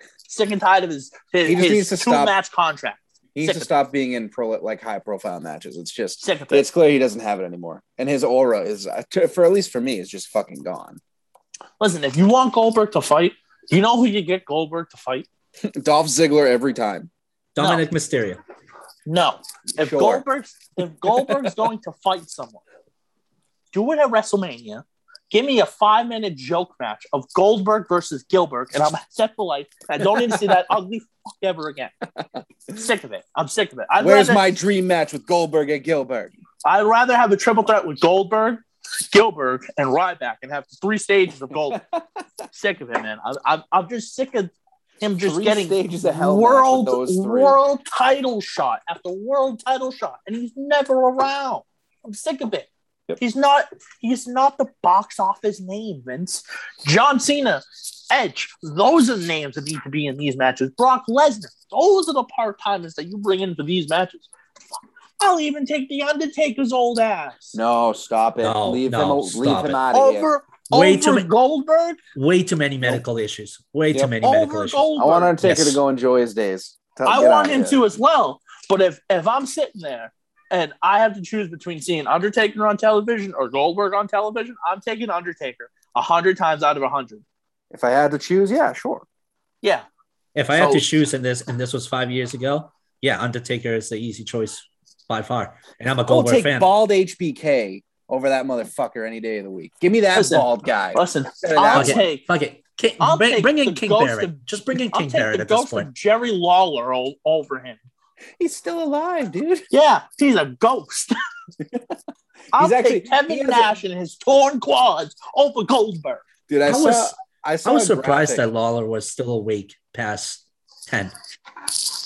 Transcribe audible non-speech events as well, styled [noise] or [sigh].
Sick and tired of his his, He just his needs to two stop. match contract. He Sick needs to stop being in pro like high profile matches. It's just Sick of it. it's clear he doesn't have it anymore, and his aura is uh, for at least for me is just fucking gone. Listen, if you want Goldberg to fight, you know who you get Goldberg to fight? [laughs] Dolph Ziggler every time. Dominic Mysterio. No. If Sure. Goldberg's if Goldberg's [laughs] going to fight someone, do it at WrestleMania. Give me a five minute joke match of Goldberg versus Gilbert, and I'm set for life. I don't need to see that ugly [laughs] fuck ever again. sick of it. I'm sick of it. I'd Where's rather, my dream match with Goldberg and Gilbert? I'd rather have a triple threat with Goldberg, Gilbert, and Ryback, and have three stages of gold. [laughs] sick of him, man. I, I'm I'm just sick of him just Three getting stages of hell world world title shot after world title shot, and he's never around. I'm sick of it. Yep. He's not. He's not the box office name, Vince. John Cena, Edge. Those are the names that need to be in these matches. Brock Lesnar. Those are the part timers that you bring in for these matches. I'll even take the Undertaker's old ass No, stop it. No, leave no, him. Leave him it. out of here. over Way over too many- Goldberg. Way too many medical issues. Way too Yep. many medical Over issues. Goldberg. I want Undertaker Yes. to go enjoy his days. Tell- I want him here. to as well. But if if I'm sitting there and I have to choose between seeing Undertaker on television or Goldberg on television, I'm taking Undertaker a hundred times out of a hundred. If I had to choose, yeah, sure. Yeah, If I had to choose in this, and this was five years ago, yeah, Undertaker is the easy choice by far. And I'm a I'll take fan. bald HBK over that motherfucker any day of the week. Give me that Listen, bald guy. listen, I'll that Fuck one. take Fuck it. King, I'll bring, take bring in King ghost Barrett. of- Just bring in I'll King take Barrett the at this ghost point. of Jerry Lawler o- over him. He's still alive, dude. [laughs] Yeah, he's a ghost. [laughs] I'll He's actually- take Kevin he has a- Nash and his torn quads over Goldberg. Dude, I, I saw. was- I saw. I was surprised graphic. that Lawler was still awake past 10.